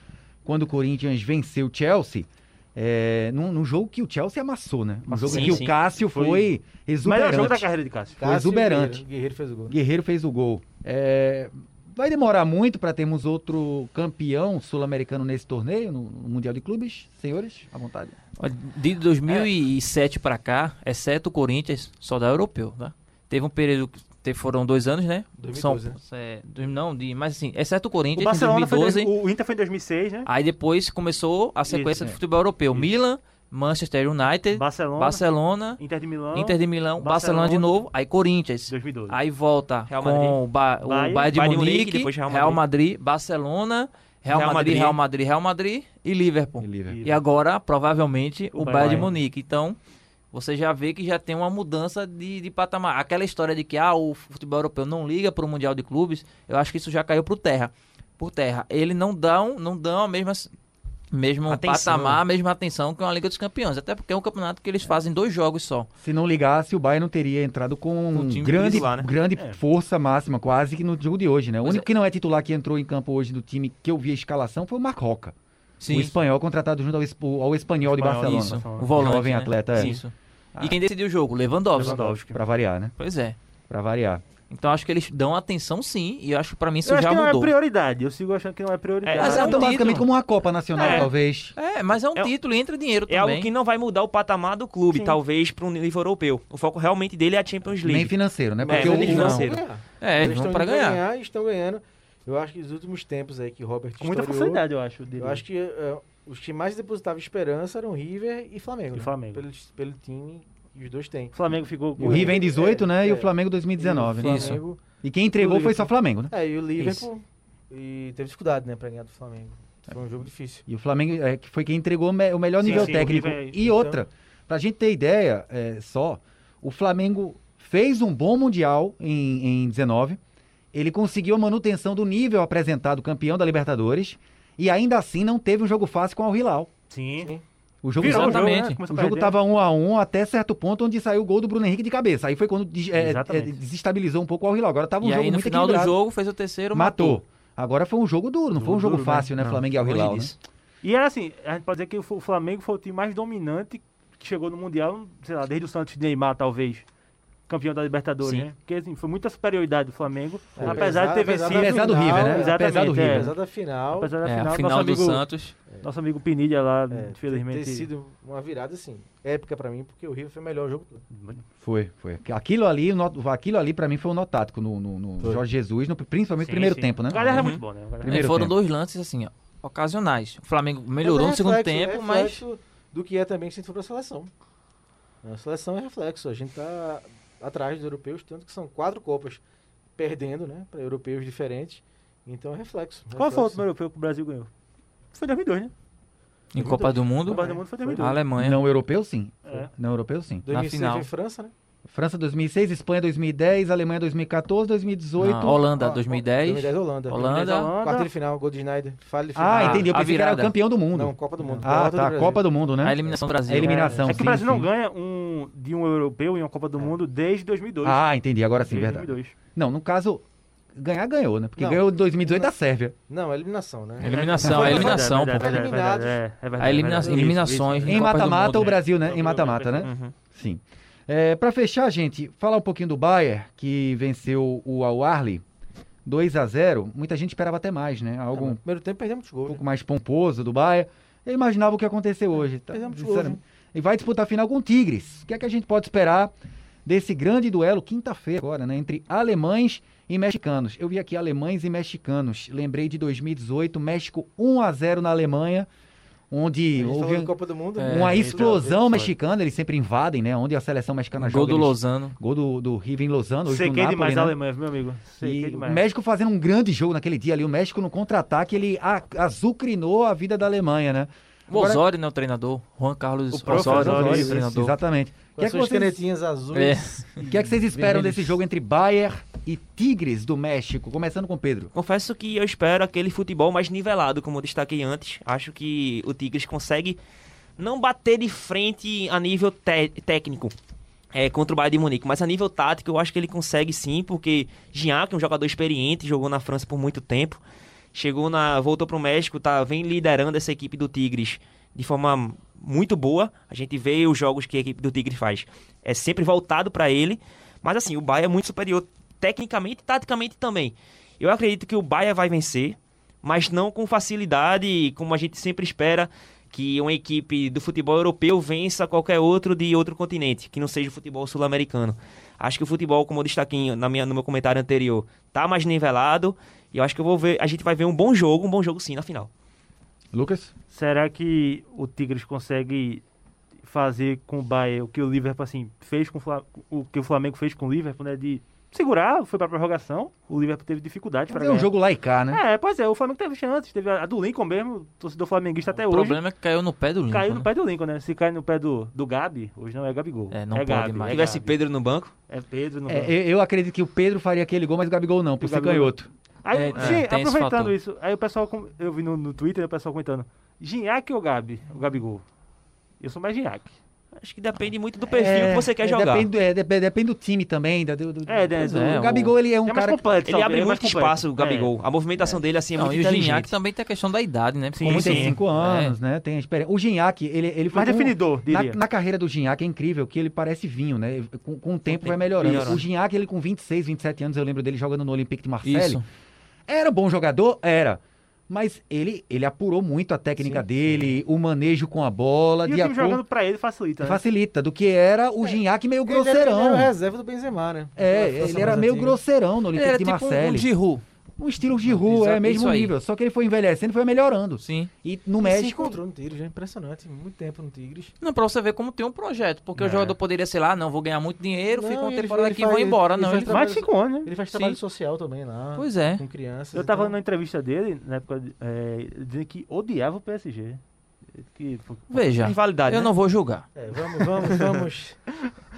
Quando o Corinthians venceu o Chelsea. É, num, num jogo que o Chelsea amassou, né? Um jogo Sim, que sim. o Cássio foi, Foi melhor exuberante. jogo da carreira de Cássio. Foi exuberante. Guerreiro, Guerreiro fez o gol. Guerreiro fez o gol. É, vai demorar muito para termos outro campeão sul-americano nesse torneio, no, no Mundial de Clubes, senhores? À vontade. Ó, De 2007 pra cá, exceto o Corinthians, só da europeu, tá? Teve um período que te- foram dois anos, né? 2012, né? é, dois- não, de, mas assim, exceto o O Corinthians em Barcelona foi. em 2012. dois- O Inter foi em 2006, né? Aí depois começou a sequência Isso, do futebol europeu. Milan, Manchester United, Barcelona. Barcelona, Inter de Milão. Inter de Milão, Barcelona, de novo, aí Corinthians. 2012. Aí volta Real Madrid. com o, ba Bayern, o Bayern de Bayern de Munique, Munique, depois Real Real, Madrid. Madrid, Barcelona, Real, Real Madrid, Madrid. Real Madrid, Real Madrid e Liverpool. E Liverpool. E agora, provavelmente, o, O Bayern de Bayern. Munique. Então, você já vê que já tem uma mudança de, de patamar. Aquela história de que ah, o futebol europeu não liga para o Mundial de Clubes, eu acho que isso já caiu pro terra. Por terra. Ele não dão, não dão a mesma mesmo Atenção. patamar, a mesma atenção que uma Liga dos Campeões. Até porque é um campeonato que eles fazem dois jogos só. Se não ligasse, o Bayern não teria entrado com O time grande, titular, né? grande É. força máxima, quase que no jogo de hoje, né? O Pois único é. que não é titular que entrou em campo hoje do time que eu vi a escalação foi o Marcoca. O espanhol contratado junto ao, espo- ao espanhol de Espanhol, Barcelona. Um Isso, Barcelona. o volante. Jovem né? atleta, é. Isso. E quem decidiu o jogo? Lewandowski. Pra variar, né? Pois é. Pra variar. Então acho que eles dão atenção sim, e eu acho que pra mim isso Eu acho já que não é mudou. prioridade. Eu sigo achando que não é prioridade. É, Mas Mas é um tão basicamente título. como uma Copa Nacional, É. talvez. É, mas é um É- título e entra dinheiro É também. algo que não vai mudar o patamar do clube, talvez, para um nível europeu. O foco realmente dele é a Champions Nem League. financeiro, né? É, Porque mas o- nem o- financeiro. É, Eles vão estão pra para ganhar. ganhar. estão ganhando. Eu acho que nos últimos tempos aí que Robert Com muita historiou, facilidade, né? eu acho. Eu acho que eh, os que mais depositavam esperança eram River e Flamengo. E né? Flamengo. Pelo, pelo time que os dois têm. O Flamengo ficou com o River em é, 18, né? E o é. Flamengo 2019, E o né? Flamengo, E quem entregou Tudo foi isso. só Flamengo, né? É, e o Liverpool e teve dificuldade, né, pra ganhar do Flamengo. Foi um jogo difícil. E o Flamengo é, que foi quem entregou me- o melhor Sim, nível sim, o técnico. River é isso, e outra, pra gente ter ideia é, só, o Flamengo fez um bom Mundial em, em 19. Ele conseguiu a manutenção do nível apresentado, campeão da Libertadores. E ainda assim não teve um jogo fácil com o Al Hilal. Sim. O jogo Virou só- o jogo, né? Exatamente. Começou O a jogo perder. tava 1 a 1 até certo ponto onde saiu o gol do Bruno Henrique de cabeça. Aí foi quando des- é, é, Exatamente. desestabilizou um pouco o Al-Hilal. Agora tava um e jogo aí no muito final do equilibrado. jogo fez o terceiro, matou. matou. Agora foi um jogo duro, não foi um jogo Jogo duro, fácil, né? né? Flamengo e Longe Al-Hilal, né? disso. E era assim, a gente pode dizer que o Fl- o Flamengo foi o time mais dominante que chegou no Mundial, sei lá, desde o Santos de Neymar, talvez. Campeão da Libertadores, Sim. né? Porque assim, foi muita superioridade do Flamengo, Foi. É. apesar de ter Apesar- vencido. Apesar do River, né? Exatamente, Apesar do é. River. Apesar da final, Apesar da É, final, a final nosso do amigo, Santos. Nosso amigo Pinilha lá, é, infelizmente. ter sido uma virada, assim, épica pra mim, porque o River foi o melhor jogo. Foi, foi. Aquilo ali, o not- aquilo ali para mim foi um nó tático no, no- no Foi. Jorge Jesus, no, principalmente Sim, no primeiro sim. tempo, né? O Galera é Uhum. muito bom, né? O Galera- Aí Primeiro foram tempo. dois lances assim, ó, ocasionais. O Flamengo melhorou no Mas é segundo reflexo- tempo, é mas reflexo do que é também se a gente for pra seleção. A seleção é reflexo. A gente tá atrás dos europeus, tanto que são quatro Copas perdendo, né? Pra europeus diferentes. Então é reflexo. Qual foi o reflexo. último europeu que o Brasil ganhou? Foi 2002, né? em Copa do O Mundo, Copa do Mundo foi 2002. a Alemanha. Não europeu, sim. É. Não europeu, sim. 2006 final. foi França, né? França 2006, Espanha 2010, Alemanha 2014, 2018. Não, Holanda, Ah, 2010. 2010 Holanda. Holanda. Quarta de final, gol de Schneider. Falha de final. Ah, é Ah, entendi. Eu a pensei que era virada. campeão do mundo. Não, Copa do Mundo. ah, Derrota do tá. Brasil. Copa do mundo, né? A eliminação do Brasil. A eliminação, É que sim, o Brasil não sim. ganha um, de um europeu em uma Copa do Mundo desde 2002. Ah, entendi. Agora sim, desde verdade. 2002. Não, no caso, ganhar ganhou, né? Porque Não. ganhou em 2018 da Sérvia. Não, é eliminação, né? Então, Eliminação, é eliminação, Verdade, pô. verdade, verdade, Eliminados. verdade, é, é verdade, A elimina- é verdade. eliminações Isso, em Em Copa do mata-mata, Mundo, o né? Brasil, né? Em mata-mata, né? Uhum. Sim. É, para fechar, gente, falar um pouquinho do Bayern, que venceu o Al Ahly 2 a 0 Muita gente esperava até mais, né? Algo No um primeiro tempo perdemos muitos gols. né? pouco mais pomposo do Bayern. Eu imaginava o que aconteceu hoje. Tá, Perdemos sinceramente. hoje, né? E vai disputar a final com o Tigres. O que é que a gente pode esperar desse grande duelo, quinta-feira agora, né? Entre alemães e mexicanos. Eu vi aqui alemães e mexicanos. Lembrei de 2018, México 1 a 0 na Alemanha, A onde gente houve um falou de Copa do Mundo. né? uma É, explosão então, mexicana. Eles sempre invadem, né? Onde a seleção mexicana Gol joga. do eles- Lozano. Gol do, do River em Lozano, hoje no Sequei Napoli, demais né? a Alemanha, meu amigo. Sequei E o demais. México fazendo um grande jogo naquele dia ali. O México no contra-ataque, ele a- azucrinou a vida da Alemanha, né? O Agora- Osório, né, o treinador. Juan Carlos O próprio Osório, Osório, o isso, treinador. Exatamente. O Com que, é as que suas vocês, canetinhas azuis. É. o que é que vocês esperam vermelhos. desse jogo entre Bayern e Tigres do México? Começando com o Pedro. Confesso que eu espero aquele futebol mais nivelado, como eu destaquei antes. Acho que o Tigres consegue não bater de frente a nível te- técnico é, contra o Bayern de Munique, mas a nível tático eu acho que ele consegue sim, porque Gignac é um jogador experiente, jogou na França por muito tempo, chegou na voltou para o México, tá vem liderando essa equipe do Tigres de forma muito boa. A gente vê os jogos que a equipe do Tigres faz, é sempre voltado para ele, mas assim o Bayern é muito superior tecnicamente e taticamente também. Eu acredito que o Bayern vai vencer, mas não com facilidade, como a gente sempre espera que uma equipe do futebol europeu vença qualquer outro de outro continente, que não seja o futebol sul-americano. Acho que o futebol, como eu destaquei na minha, no meu comentário anterior, tá mais nivelado e eu acho que eu vou ver, a gente vai ver um bom jogo, um bom jogo sim na final. Lucas? Será que o Tigres consegue fazer com o Bayern o que o Liverpool assim, fez com o, Fla- o que o Flamengo fez com o Liverpool, né? De segurar, foi pra prorrogação. O Liverpool teve dificuldade para É um ganhar. jogo lá e cá, né? É, pois é, o Flamengo teve chances, teve a a do Lincoln mesmo, torcedor flamenguista até O hoje. problema é que caiu no pé do Lincoln. Caiu no né? pé do Lincoln, né? Se cai no pé do, do Gabi, hoje não é Gabigol. É, não pode Gabi, mais. É Tivesse Gabi. Pedro no banco. É Pedro no É, banco. eu, eu acredito que o Pedro faria aquele gol, mas o Gabigol não, por O ser Gabigol- canhoto. Aí, É, Gin, é, tem esse aproveitando fator. isso, aí o pessoal, com- eu vi no, no Twitter, né, o pessoal comentando, Ginhaque ou Gabi? O Gabigol. Eu sou mais Ginhaque. Acho que depende muito do perfil É, que você quer é, jogar. Depende, é, dep- depende do time também. Da, do, do- É, né, pois do- o Gabigol ele é um é mais cara. completo, Ele sabe? abre é mais muito completo. espaço, o Gabigol. A movimentação dele, assim, é Não, muito e o Gignac inteligente. também tem a questão da idade, né? Sim, Como sim. tem- 35 anos, né? Tem a experiência. O Gignac, ele, ele foi. Mais um- definidor, na, diria. na carreira do Gignac é incrível que ele parece vinho, né? Com, com o tempo vai melhorando. Melhora. O Gignac, ele com 26, 27 anos, eu lembro dele jogando no Olympique de Marseille. Isso. Era bom jogador? Era. Mas ele, ele apurou muito a técnica dele, o manejo com a bola, E o de time acordo- jogando pra ele facilita, né? um. facilita, do que era o Gignac meio Ele era- Ele era o grosseirão. reserva do Benzema, né? É, Aquela força ele era mais meio antiga. grosseirão no Ele Olympique era de tipo um Marseille. Giroud. Um estilo Giroud, é Exato, mesmo isso aí. nível. Só que ele foi envelhecendo e foi melhorando. Sim. E no Ele Se México. encontrou no Tigres, é impressionante. Muito tempo no Tigres. Não, pra você ver como tem um projeto. Porque o jogador poderia, sei lá, não, vou ganhar muito dinheiro, Não, fico uma ele- temporada ele aqui e vou faz- embora. ele Não, faz ele- trabalho- Mais de cinco anos, né? Ele faz Sim. trabalho social também lá. Pois é. Com crianças. Eu tava então- numa entrevista dele, na época, é, dizendo que odiava o PSG. Que, Veja, Rivalidade, eu né? não vou julgar. É, vamos, vamos, vamos. ele